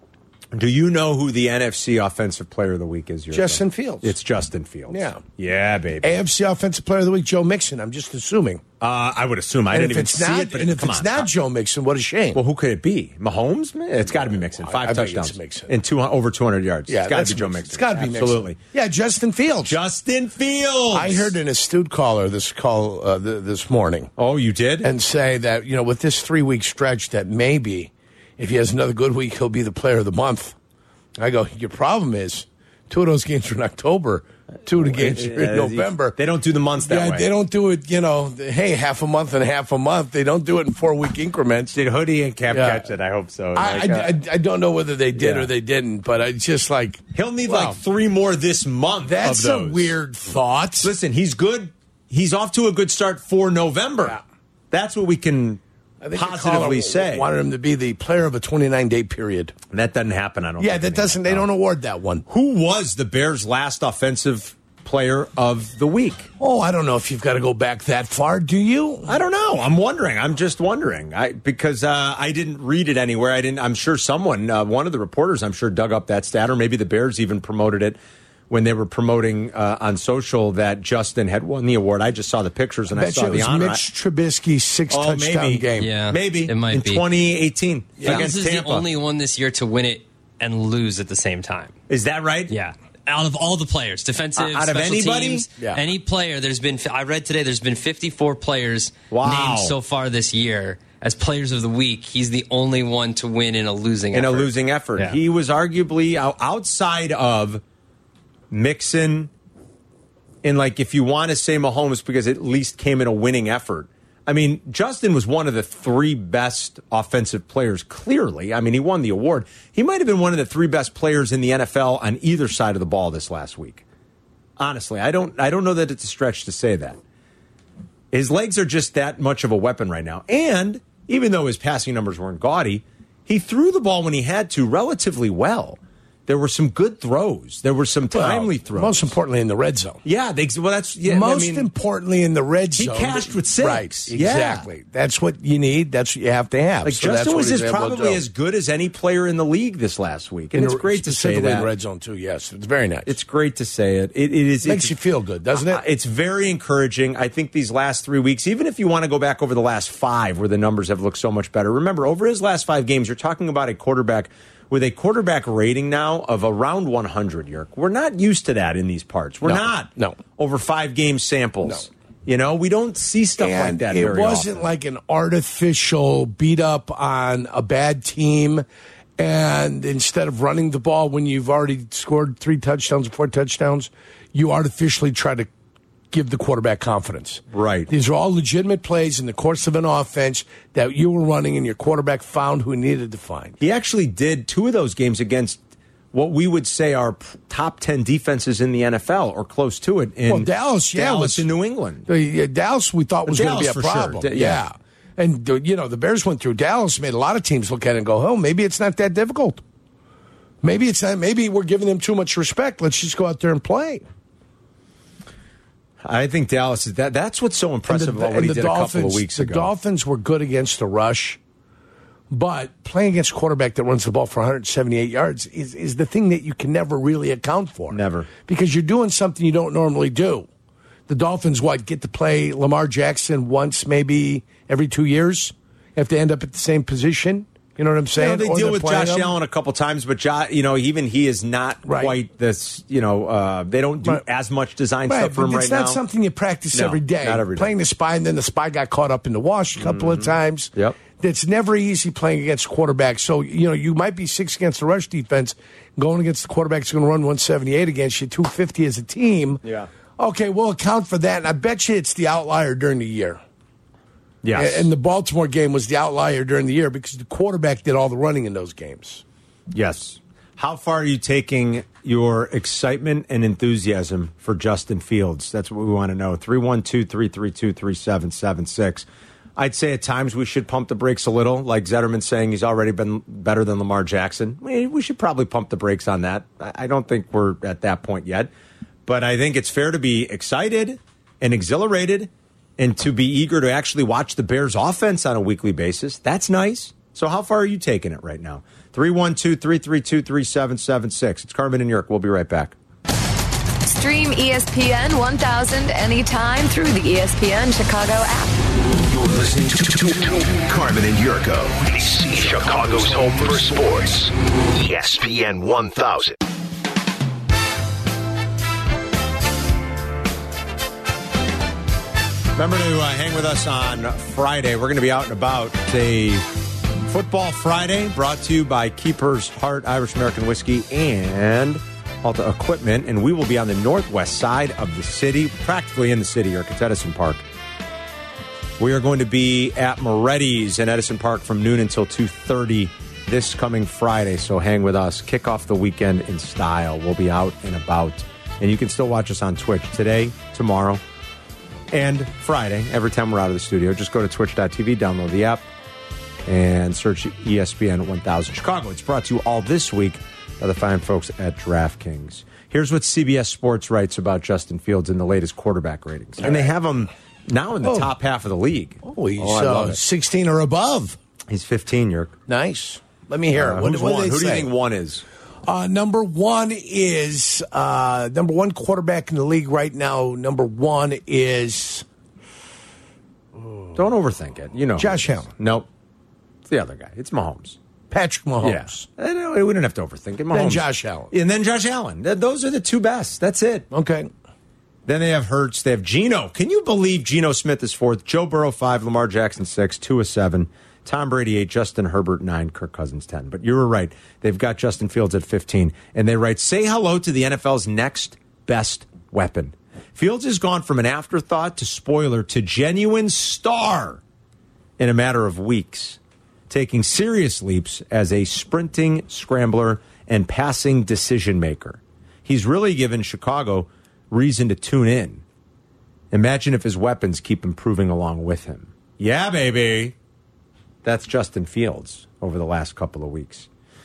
Do you know who the NFC Offensive Player of the Week is? Yurko? Justin Fields. It's Justin Fields. Yeah. Yeah, baby. AFC Offensive Player of the Week, Joe Mixon. I'm just assuming. Uh, I would assume. I and didn't if even it's see not, it. But and if come it's on. not Joe Mixon, what a shame. Well, who could it be? Mahomes? Man, It's got to be Mixon. Five I bet it's touchdowns Mixon. and two over 200 yards. it's got that's to be Joe Mixon. It's got to be Mixon. absolutely. Yeah, Justin Fields. Justin Fields. I heard an astute caller this call uh, th- this morning Oh, you did? and say that you know with this three week stretch that maybe if he has another good week he'll be the player of the month. I go. Your problem is two of those games are in October, two of the games are in Uh, November. They don't do the months that yeah, way. they don't do it. You know, the- hey, half a month and half a month. They don't do it in four week increments. Did Hoodie and Cap Yeah. catch it? I hope so. I, Like, I, uh, I, I don't know whether they did Yeah. or they didn't, but I just like he'll need wow, like three more this month. That's of a those. weird thought. Listen, he's good. He's off to a good start for November. Yeah. That's what we can I think the positively caller say. wanted him to be the player of a 29 day period. And that doesn't happen. I don't. Yeah, think, that anymore. doesn't. They don't award that one. Who was the Bears' last offensive player of the week? Oh, I don't know if you've got to go back that far. Do you? I don't know. I'm wondering. I'm just wondering. I because uh, I didn't read it anywhere. I didn't. I'm sure someone, uh, one of the reporters, I'm sure dug up that stat, or maybe the Bears even promoted it when they were promoting uh, on social that Justin had won the award. I just saw the pictures and I, bet saw you it the was honor. Mitch Trubisky's six Oh, touchdown maybe. game. Yeah. maybe it might in be. 2018 Fields against is Tampa. the only one this year to win it and lose at the same time. is that right? Yeah. out of all the players, defensive, Uh, out of special anybody? teams, Yeah. any player. There's been I read today. There's been 54 players Wow. named so far this year as players of the week. He's the only one to win in a losing in effort. a losing effort. Yeah. He was arguably o- outside of Mixon, and like if you want to say Mahomes, because at least came in a winning effort. I mean, Justin was one of the three best offensive players. Clearly, I mean, he won the award. He might have been one of the three best players in the NFL on either side of the ball this last week. Honestly, I don't, I don't know that it's a stretch to say that. His legs are just that much of a weapon right now. And even though his passing numbers weren't gaudy, he threw the ball when he had to relatively well. There were some good throws. There were some Well, timely throws. Most importantly, in the red zone. yeah, they, well, that's yeah. I most mean, importantly, in the red He zone, cashed with six. Right, Yeah. exactly. That's what you need. That's what you have to have. like So that's Justin what was he's as able to probably do. as good as any player in the league this last week, and In it's the- great to say specifically in that. the red zone too. Yes, it's very nice. It's great to say it. It, it is Makes it's- you feel good, doesn't it? Uh, It's very encouraging. I think these last three weeks, even if you want to go back over the last five, where the numbers have looked so much better. Remember, over his last five games, you're talking about a quarterback with a quarterback rating now of around 100. Yerk, we're not used to that in these parts. We're No. not. No. over five game samples. You know, we don't see stuff like And that. It very wasn't often. like an artificial beat up on a bad team. And instead of running the ball when you've already scored three touchdowns, four touchdowns, you artificially try to give the quarterback confidence. Right. These are all legitimate plays in the course of an offense that you were running and your quarterback found who he needed to find. He actually did two of those games against what we would say are p- top 10 defenses in the NFL or close to it in Well, Dallas, yeah, Dallas was- and New England. The- yeah, Dallas, we thought was going Dallas to for be a sure. problem. Da- yeah. yeah. And, uh, you know, the Bears went through Dallas, made a lot of teams look at it and go, oh, maybe it's not that difficult. Maybe it's not, maybe we're giving them too much respect. Let's just go out there and play. I think Dallas is that. That's what's so And impressive about what and he did a couple of weeks the ago. Dolphins were good against the rush, but playing against a quarterback that runs the ball for 178 yards is, is the thing that you can never really account for. Never. Because you're doing something you don't normally do. The Dolphins, what, get to play Lamar Jackson once maybe every two years if they end up at the same position? You know what I'm You saying? know, they Or deal they're with playing Josh them. Allen a couple times, but jo- you know even he is not Right. quite this. You know uh, they don't do Right. as much design stuff Right, for but him right it's not now. something you practice No, every day. not every day. Mm-hmm. Playing the spy, and then the spy got caught up in the wash a couple of times. Yep. That's never easy playing against quarterbacks. So, you know, you might be six against the rush defense. Going against the quarterback's going to run 178 against you, 250 as a team. Yeah. Okay, we'll account for that. And I bet you it's the outlier during the year. Yes. A- And the Baltimore game was the outlier during the year because the quarterback did all the running in those games. Yes. How far are you taking your excitement and enthusiasm for Justin Fields? That's what we want to know. 312 332 3776. I'd say at times we should pump the brakes a little, like Zetterman saying he's already been better than Lamar Jackson. We we should probably pump the brakes on that. I I don't think we're at that point yet, but I think it's fair to be excited and exhilarated and to be eager to actually watch the Bears offense on a weekly basis. That's nice. So how far are you taking it right now? 312-332-3776. It's Carmen and York. We'll be right back. Stream ESPN 1000 anytime through the ESPN Chicago app. You're listening to, to, to Carmen and Yurko. This is Chicago's home for sports. E ESPN 1000. Remember to uh, hang with us on Friday. We're going to be out and about. It's a Football Friday brought to you by Keeper's Heart Irish American Whiskey and Alta Equipment. And we will be on the northwest side of the city, practically in the city, York. It's Edison Park. We are going to be at Moretti's in Edison Park from noon until 2.30 this coming Friday. So hang with us. Kick off the weekend in style. We'll be out and about. And you can still watch us on Twitch today, tomorrow, and Friday. Every time we're out of the studio, just go to twitch.tv, download the app, and search E ESPN 1000 Chicago. It's brought to you all this week by the fine folks at DraftKings. Here's what CBS Sports writes about Justin Fields in the latest quarterback ratings. And they have him now in the Oh. top half of the league. Oh, he's I love uh, it. 16 or above. He's 15, Yerk. Nice. Let me hear Uh, it. What, who's what one? they Who do you say? think one is? Uh, number one is uh, number one quarterback in the league right now. Number one is Don't overthink it. You know. who Josh it is. Allen. Nope. It's the other guy. It's Mahomes. Patrick Mahomes. Yeah. I know, we didn't have to overthink it. Mahomes. Josh Allen. And then Josh Allen. Th- Those are the two best. That's it. Okay. Then they have Hurts. They have Geno. Can you believe Geno Smith is fourth? Joe Burrow five, Lamar Jackson six, Tua seven, Tom Brady eight, Justin Herbert nine, Kirk Cousins ten. But you were right. They've got Justin Fields at fifteen, and they write, "Say hello to the NFL's next best weapon." Fields has gone from an afterthought to spoiler to genuine star in a matter of weeks, taking serious leaps as a sprinting scrambler and passing decision maker. He's really given Chicago reason to tune in. Imagine if his weapons keep improving along with him. Yeah, baby. That's Justin Fields over the last couple of weeks.